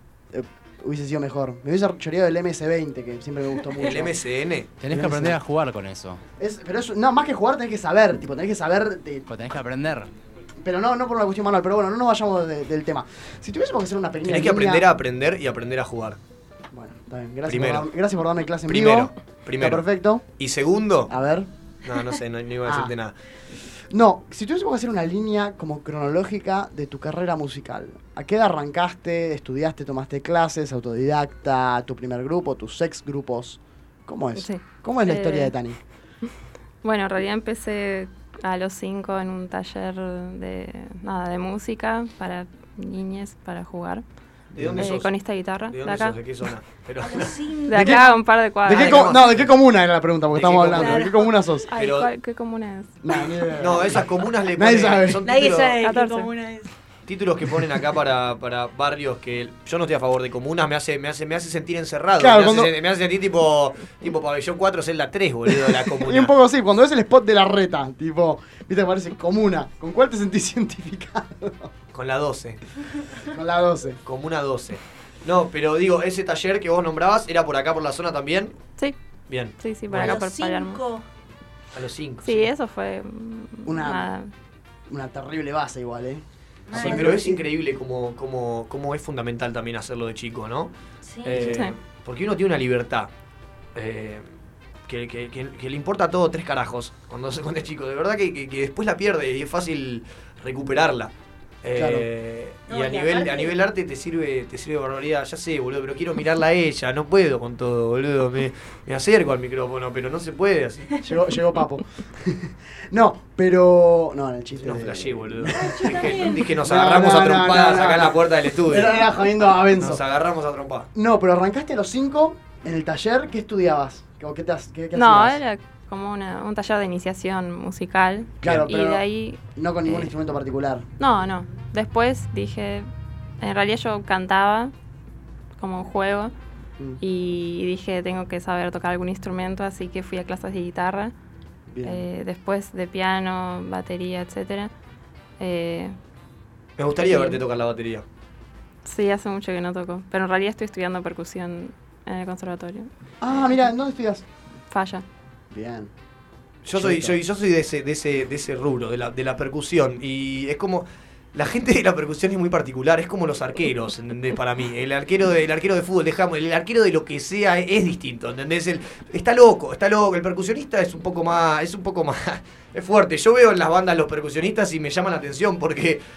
Hubiese sido mejor. Me hubiese choreado el MS-20, que siempre me gustó mucho. ¿El E. MCN? Tenés que aprender a jugar con eso. Es- pero es, no, más que jugar tenés que saber, tipo, tenés que saber de- Pues tenés que aprender. pero no, no por una cuestión manual, pero bueno, no nos vayamos de- del tema. Si tuviésemos que hacer una pequeña Tenés que línea- aprender a aprender y aprender a jugar. Está bien, gracias, primero. Por, dar- gracias por darme clase en Primero, vivo. primero. Está perfecto. ¿Y segundo? A ver. No, no sé, no, no iba a decirte Ah. nada. No, si tuviésemos que hacer una línea como cronológica de tu carrera musical, ¿a qué edad arrancaste, estudiaste, tomaste clases, autodidacta, tu primer grupo, tus ex grupos? ¿Cómo es? Sí. ¿Cómo es la Eh, historia de Tani? Bueno, en realidad empecé a los cinco en un taller de nada de música para niñas para jugar. ¿De dónde Eh, sos? Con esta guitarra. ¿De dónde acá. sos? ¿De qué zona? Pero, De acá a un par de cuadras. ¿De qué, com- no, ¿de qué comuna era la pregunta? Porque ¿De qué estamos hablando. comuna? ¿De qué comuna sos? Ay, Pero- ¿cuál- ¿Qué comuna es? No, ni idea. no, esas comunas le Nadie ponen- sabe. Son Nadie títulos, sabe qué 14. comuna es. títulos que ponen acá para, para barrios que yo no estoy a favor de comunas, me hace, me hace, me hace sentir encerrado. Claro, me, hace, cuando- sen- me hace sentir tipo, tipo pabellón 4, celda 3, boludo, de la Y un comuna. poco sí, cuando ves el spot de la reta, tipo, viste, parece comuna. ¿Con cuál te sentís científica? Con la 12. Con la 12. Comuna 12. No, pero digo, ese taller que vos nombrabas era por acá, por la zona también. Sí, Bien. sí, sí, por Bueno. acá por Palermo. Cinco. A los 5. Sí, eso fue mm, Una- nada. Una terrible base igual, ¿eh? Ah. Sí, pero es increíble como, como, como es fundamental también hacerlo de chico, ¿no? Sí. Eh, Sí. Porque uno tiene una libertad eh, que, que- que- que le importa todo tres carajos cuando se cuando es chico. De verdad que, que- que después la pierde y es fácil recuperarla. Eh, Claro. Y No, a y nivel, aparte- a nivel arte te sirve, te sirve barbaridad, ya sé, boludo, pero quiero mirarla a ella, no puedo con todo, boludo. Me, me acerco al micrófono, pero no se puede así. Llegó, llegó Papo. no, pero. No, en el chiste. No de- flashé, boludo. Dije, Eh, también. dije, nos No, agarramos no, a no, trompadas no, no. acá en la puerta del estudio. Era- era jodiendo a Benzo. Nos agarramos a trompadas. No, pero arrancaste a los 5 en el taller. ¿Qué estudiabas? ¿O qué, te, has- qué, qué No, hacías? era como una- un taller de iniciación musical. Claro, y pero de ahí, no con ningún eh, instrumento particular. no, no. Después dije, en realidad yo cantaba como un juego Mm. y dije, tengo que saber tocar algún instrumento, así que fui a clases de guitarra, Bien. eh, después de piano, batería, etcétera. Eh, Me gustaría Sí. verte tocar la batería. sí, hace mucho que no toco, pero en realidad estoy estudiando percusión en el conservatorio. Ah, mira, ¿dónde estudias? Falla. Bien. Yo soy, yo, yo soy de ese, de ese, de ese rubro, de la, de la percusión. Y es como. La gente de la percusión es muy particular, es como los arqueros, ¿entendés? Para mí. El arquero de, el arquero de fútbol, dejamos, el arquero de lo que sea es, es distinto, ¿entendés? El, está loco, está loco. El percusionista es un poco más. Es un poco más. Es fuerte. Yo veo en las bandas los percusionistas y me llama la atención porque.